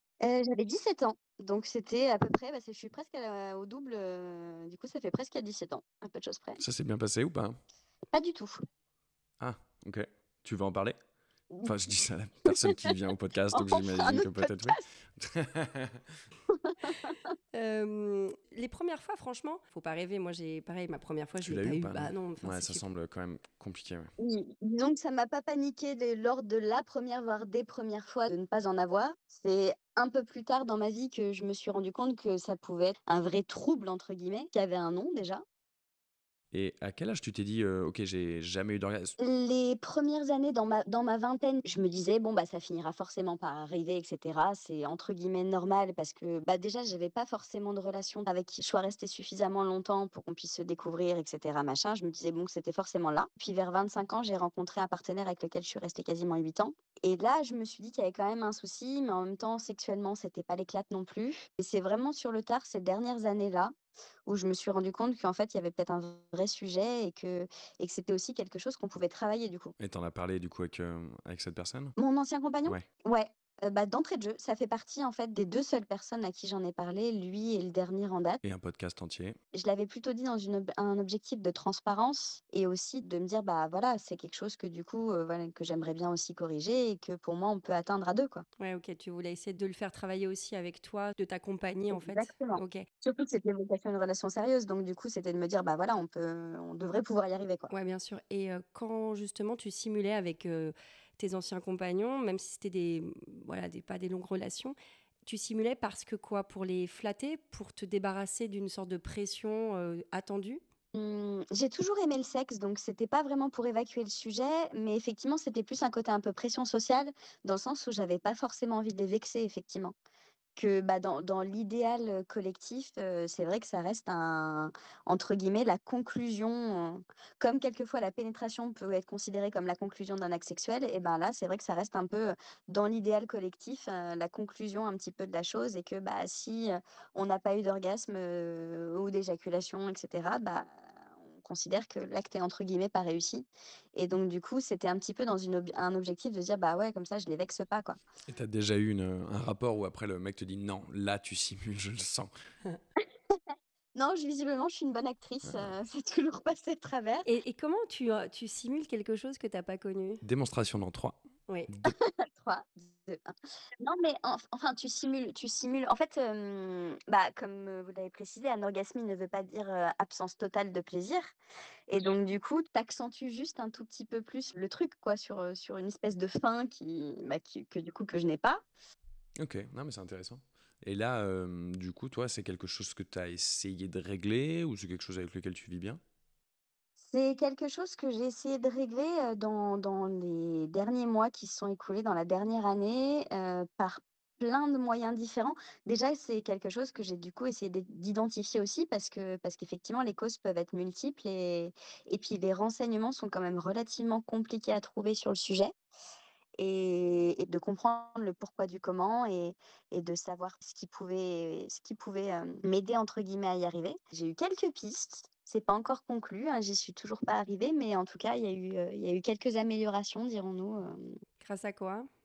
Euh, J'avais 17 ans. Donc c'était à peu près, bah, c'est- je suis presque la- au double. euh, du coup, ça fait presque à 17 ans, un peu de choses près. Ça s'est bien passé ou pas? Pas du tout. Ah, ok. Tu veux en parler? Enfin, je dis ça à la personne qui vient au podcast, donc j'imagine que peut-être oui. Euh, les premières fois, franchement, faut pas rêver. Moi, j'ai pareil, ma première fois, je l'ai pas eu pas, Bah non ouais, ça semble quand même compliqué. ouais. Que ça m'a pas paniqué lors de la première, voire des premières fois de ne pas en avoir. C'est un peu plus tard dans ma vie que je me suis rendu compte que ça pouvait être un vrai trouble, entre guillemets, qui avait un nom déjà. Et à quel âge tu t'es dit, euh, ok, j'ai jamais eu d'orgasme Les premières années dans ma, dans ma vingtaine, je me disais, bon, bah, ça finira forcément par arriver, etc. C'est entre guillemets normal parce que bah, déjà, j'avais pas forcément de relation avec qui je sois restée suffisamment longtemps pour qu'on puisse se découvrir, etc. Machin. Je me disais, bon, c'était forcément là. Puis vers 25 ans, j'ai rencontré un partenaire avec lequel je suis restée quasiment 8 ans. Et là, je me suis dit qu'il y avait quand même un souci, mais en même temps, sexuellement, c'était pas l'éclate non plus. Et c'est vraiment sur le tard, ces dernières années-là, où je me suis rendu compte qu'en fait, il y avait peut-être un vrai sujet et que, et que c'était aussi quelque chose qu'on pouvait travailler du coup. Et t'en as parlé du coup avec, euh, avec cette personne? Mon ancien compagnon? Ouais. Ouais. Euh, bah, d'entrée de jeu, ça fait partie en fait des deux seules personnes à qui j'en ai parlé, lui et le dernier en date. Et un podcast entier. Je l'avais plutôt dit dans une ob- un objectif de transparence et aussi de me dire bah voilà c'est quelque chose que du coup euh, voilà, que j'aimerais bien aussi corriger et que pour moi on peut atteindre à deux quoi. Ouais, ok. Tu voulais essayer de le faire travailler aussi avec toi, de t'accompagner en fait. Exactement. Ok. Surtout que c'était vocation une relation sérieuse donc du coup c'était de me dire bah voilà on peut on devrait pouvoir y arriver quoi. Ouais, bien sûr. Et euh, quand justement tu simulais avec euh, tes anciens compagnons, même si c'était des, voilà, des, pas des longues relations, tu simulais parce que quoi? Pour les flatter, pour te débarrasser d'une sorte de pression euh, attendue? Mmh, j'ai toujours aimé le sexe, donc c'était pas vraiment pour évacuer le sujet, mais effectivement, c'était plus un côté un peu pression sociale, dans le sens où j'avais pas forcément envie de les vexer, effectivement. Que bah, dans, dans l'idéal collectif, euh, c'est vrai que ça reste un, entre guillemets, la conclusion, euh, comme quelquefois la pénétration peut être considérée comme la conclusion d'un acte sexuel, et ben là, c'est vrai que ça reste un peu dans l'idéal collectif, euh, la conclusion un petit peu de la chose, et que bah, si on n'a pas eu d'orgasme euh, ou d'éjaculation, etc., bah, considère que l'acte est entre guillemets pas réussi. Et donc, du coup, c'était un petit peu dans une ob- un objectif de dire, bah ouais, comme ça, je les vexe pas, quoi. Et t'as déjà eu une- un rapport où après le mec te dit non, là tu simules, je le sens. Non, visiblement, je suis une bonne actrice, euh, c'est toujours passé de travers. Et, et comment tu, euh, tu simules quelque chose que t'as pas connu? Démonstration dans 3. Oui. 3, 2, 1. Non, mais en- enfin, tu simules, tu simules. En fait, euh, bah, comme vous l'avez précisé, anorgasmie ne veut pas dire euh, absence totale de plaisir. Et donc, du coup, tu accentues juste un tout petit peu plus le truc, quoi, sur, sur une espèce de fin qui, bah, qui- que du coup, que je n'ai pas. Ok, non mais c'est intéressant. Et là, euh, du coup, toi, c'est quelque chose que tu as essayé de régler ou c'est quelque chose avec lequel tu vis bien? C'est quelque chose que j'ai essayé de régler dans, dans les derniers mois qui se sont écoulés, dans la dernière année, par plein de moyens différents. Déjà, c'est quelque chose que j'ai du coup essayé d'identifier aussi parce que parce qu'effectivement, les causes peuvent être multiples et et puis les renseignements sont quand même relativement compliqués à trouver sur le sujet et de comprendre le pourquoi du comment et et de savoir ce qui pouvait ce qui pouvait, «m'aider» entre guillemets à y arriver. J'ai eu quelques pistes, c'est pas encore conclu, hein, j'y suis toujours pas arrivée, mais en tout cas, il y a eu, il y a eu quelques améliorations, dirons-nous, Grâce à quoi?